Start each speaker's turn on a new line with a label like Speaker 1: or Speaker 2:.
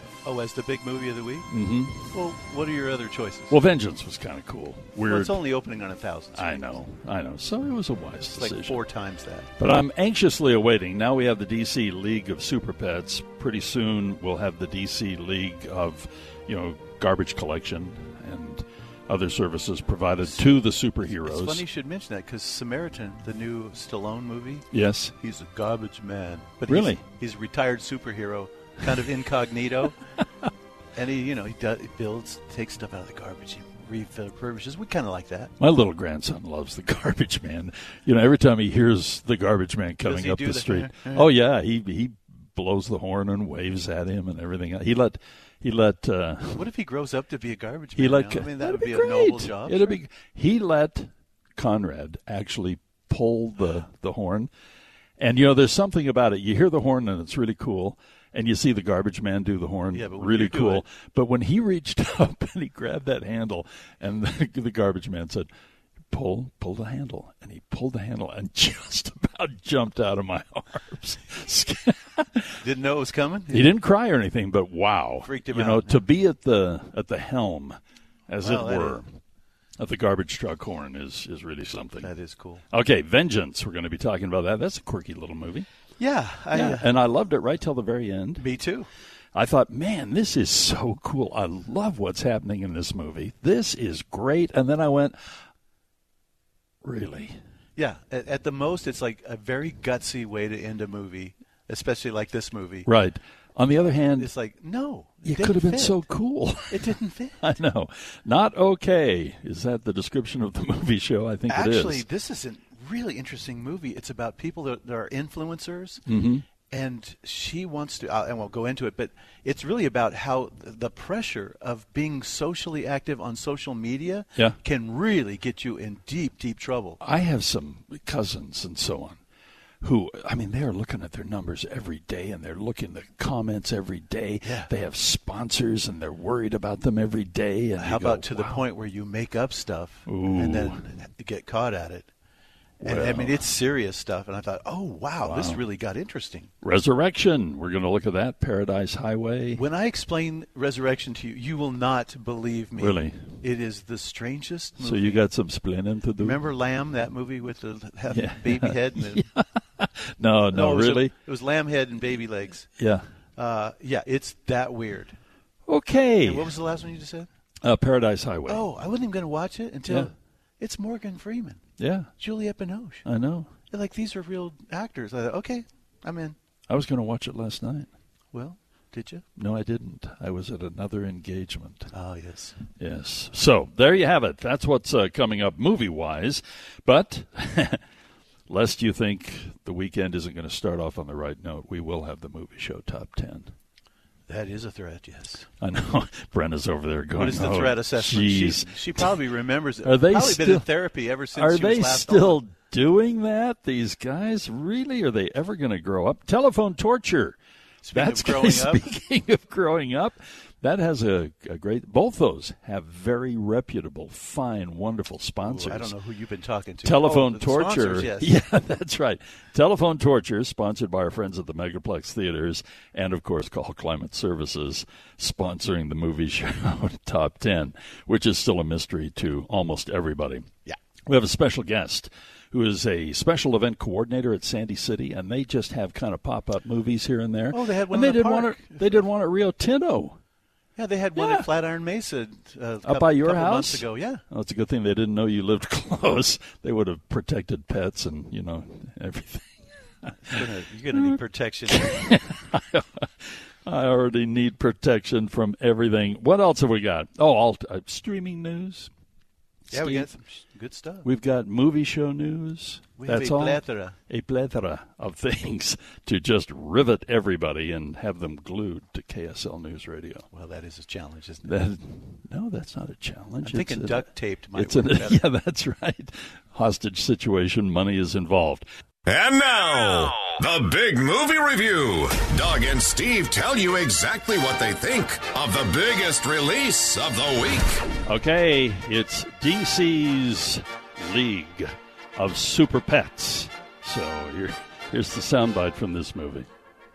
Speaker 1: Oh, as the big movie of the week. Mm-hmm. Well, what are your other choices?
Speaker 2: Well, Vengeance was kind of cool. Weird.
Speaker 1: Well, it's only opening on a thousand. so
Speaker 2: I know, I know. So it was a wise
Speaker 1: It's
Speaker 2: decision.
Speaker 1: like four times that.
Speaker 2: But I'm anxiously awaiting. Now we have the DC League of Super Pets. Pretty soon we'll have the DC League of, you know, garbage collection and other services provided to the
Speaker 1: It's funny you
Speaker 2: superheroes.
Speaker 1: should mention that because Samaritan, the new Stallone movie,
Speaker 2: Yes.
Speaker 1: he's a garbage man. But
Speaker 2: Really?
Speaker 1: he's, he's a retired superhero, kind of incognito, and he, you know, he, does, he builds, takes stuff out of the garbage, he refurbishes. We kind of like that.
Speaker 2: My little grandson loves the garbage man. You know, every time he hears the garbage man coming
Speaker 1: he
Speaker 2: up
Speaker 1: do
Speaker 2: the
Speaker 1: the-
Speaker 2: street, oh yeah, he he blows the horn and waves at him and everything. He let he let uh,
Speaker 1: What if he grows up to be a garbage man?
Speaker 2: He let
Speaker 1: now? I mean, that
Speaker 2: that'd
Speaker 1: would be, a
Speaker 2: great.
Speaker 1: noble job.
Speaker 2: It'd
Speaker 1: sure.
Speaker 2: be he let Conrad actually pull the the horn, and you know there's something about it. You hear the horn and it's really cool, and you see the garbage man do the horn,
Speaker 1: Yeah, but when
Speaker 2: really
Speaker 1: you do
Speaker 2: cool.
Speaker 1: it-
Speaker 2: But when he reached up and he grabbed that handle, and the, the garbage man said. Pull, pull the handle, and he pulled the handle and just about jumped out of my arms.
Speaker 1: Didn't know it was coming.
Speaker 2: He didn't cry or anything, but wow,
Speaker 1: Freaked him
Speaker 2: you know,
Speaker 1: out.
Speaker 2: to be at the at the helm, as
Speaker 1: Wow,
Speaker 2: it
Speaker 1: that
Speaker 2: were,
Speaker 1: is-
Speaker 2: of the garbage truck horn is is really something.
Speaker 1: That is cool.
Speaker 2: Okay, Vengeance. We're going to be talking about that. That's a quirky little movie,
Speaker 1: Yeah, I, uh,
Speaker 2: yeah. and I uh, loved it right till the very end.
Speaker 1: me too.
Speaker 2: I thought, man, this is so cool. I love what's happening in this movie. This is great. And then I went, really?
Speaker 1: Yeah, at, at the most, it's like a very gutsy way to end a movie, especially like this movie.
Speaker 2: Right. On the other hand,
Speaker 1: It's like no,
Speaker 2: it
Speaker 1: didn't
Speaker 2: could have been
Speaker 1: fit.
Speaker 2: so cool.
Speaker 1: It didn't fit.
Speaker 2: I know. Not okay. Is that the description of the movie show? I think
Speaker 1: Actually,
Speaker 2: it is.
Speaker 1: this is a really interesting movie. It's about people that, that are influencers,
Speaker 2: Mm-hmm.
Speaker 1: and she wants to. I I won't go into it, but it's really about how th- the pressure of being socially active on social media
Speaker 2: Yeah.
Speaker 1: can really get you in deep, deep trouble.
Speaker 2: I have some cousins and so on who, I mean, they are looking at their numbers every day and they're looking at the comments every day.
Speaker 1: Yeah.
Speaker 2: They have sponsors and they're worried about them every day. And
Speaker 1: How
Speaker 2: you go,
Speaker 1: about to the
Speaker 2: "Wow."
Speaker 1: point where you make up stuff and then get caught at it? And I mean, it's serious stuff. And I thought, oh wow, this really got interesting.
Speaker 2: Resurrection. We're going to look at that. Paradise Highway.
Speaker 1: When I explain resurrection to you, you will not believe me.
Speaker 2: Really?
Speaker 1: it is the strangest. Movie.
Speaker 2: So you got some splaining to do.
Speaker 1: Remember Lamb, that movie with the he-
Speaker 2: Yeah.
Speaker 1: baby head? And the, Oh,
Speaker 2: No, no,
Speaker 1: it was a-
Speaker 2: really?
Speaker 1: it was lamb head and baby legs.
Speaker 2: yeah.
Speaker 1: Uh, yeah, it's that weird.
Speaker 2: Okay.
Speaker 1: And what was the last one you just said?
Speaker 2: uh, Paradise Highway.
Speaker 1: Oh, I wasn't even going to watch it until
Speaker 2: Yeah.
Speaker 1: it's Morgan Freeman,
Speaker 2: Yeah,
Speaker 1: Juliette Binoche.
Speaker 2: I know.
Speaker 1: They're like these are real actors. I thought, okay, I'm in.
Speaker 2: I was going to watch it last night.
Speaker 1: Well, did you?
Speaker 2: No, I didn't. I was at another engagement.
Speaker 1: Oh yes.
Speaker 2: Yes. So there you have it. That's what's uh, coming up movie wise. But lest you think the weekend isn't going to start off on the right note, we will have the movie show top 10.
Speaker 1: That is a threat. Yes.
Speaker 2: I know Brenna's over there going.
Speaker 1: What is the
Speaker 2: "Oh,
Speaker 1: threat assessment? She,
Speaker 2: Jeez.
Speaker 1: she probably remembers it.
Speaker 2: Are they
Speaker 1: probably
Speaker 2: still
Speaker 1: been in therapy ever since?
Speaker 2: Are
Speaker 1: she
Speaker 2: they
Speaker 1: was last
Speaker 2: still
Speaker 1: on.
Speaker 2: doing that? These guys really are they ever going to grow up? Telephone torture.
Speaker 1: Speaking
Speaker 2: That's
Speaker 1: of growing up.
Speaker 2: Speaking of growing up, that has a, a great. Both those have very reputable, fine, wonderful sponsors.
Speaker 1: Ooh, I don't know who you've been talking to.
Speaker 2: Telephone
Speaker 1: Oh, the
Speaker 2: torture.
Speaker 1: sponsors, Yes.
Speaker 2: Yeah, that's right. Telephone torture, sponsored by our friends at the Megaplex Theaters, and of course, Call Climate Services, sponsoring the movie show Top 10, which is still a mystery to almost everybody. Yeah. We have a special guest who is a special event coordinator at Sandy City, and they just have kind of pop up movies here and there.
Speaker 1: Oh, they had one
Speaker 2: And they
Speaker 1: in the
Speaker 2: did one.
Speaker 1: park.
Speaker 2: At, they did one at Rio Tinto.
Speaker 1: Yeah, they had one
Speaker 2: Yeah.
Speaker 1: at Flatiron Mesa uh, a
Speaker 2: Up by your
Speaker 1: couple
Speaker 2: house?
Speaker 1: months ago. Yeah.
Speaker 2: Well, it's a good thing they didn't know you lived close. They would have protected pets and, you know, everything.
Speaker 1: You're gonna- you're going to
Speaker 2: Mm-hmm.
Speaker 1: need protection.
Speaker 2: I already need protection from everything. What else have we got? Oh, all, uh, streaming news.
Speaker 1: yeah, we
Speaker 2: Steve.
Speaker 1: got some sh- good stuff.
Speaker 2: We've got movie show news.
Speaker 1: We have
Speaker 2: That's
Speaker 1: a
Speaker 2: all.
Speaker 1: plethora.
Speaker 2: A plethora of things to just rivet everybody and have them glued to KSL News Radio.
Speaker 1: Well, that is a challenge, isn't it?
Speaker 2: That, no, that's not a challenge.
Speaker 1: I'm thinking
Speaker 2: a-
Speaker 1: duct taped might
Speaker 2: it's
Speaker 1: work
Speaker 2: an-
Speaker 1: better.
Speaker 2: yeah, that's right. Hostage situation, money is involved.
Speaker 3: And now, the big movie review. Doug and Steve tell you exactly what they think of the biggest release of the week.
Speaker 2: Okay, it's DC's League of Super Pets. So here, here's the soundbite from this movie.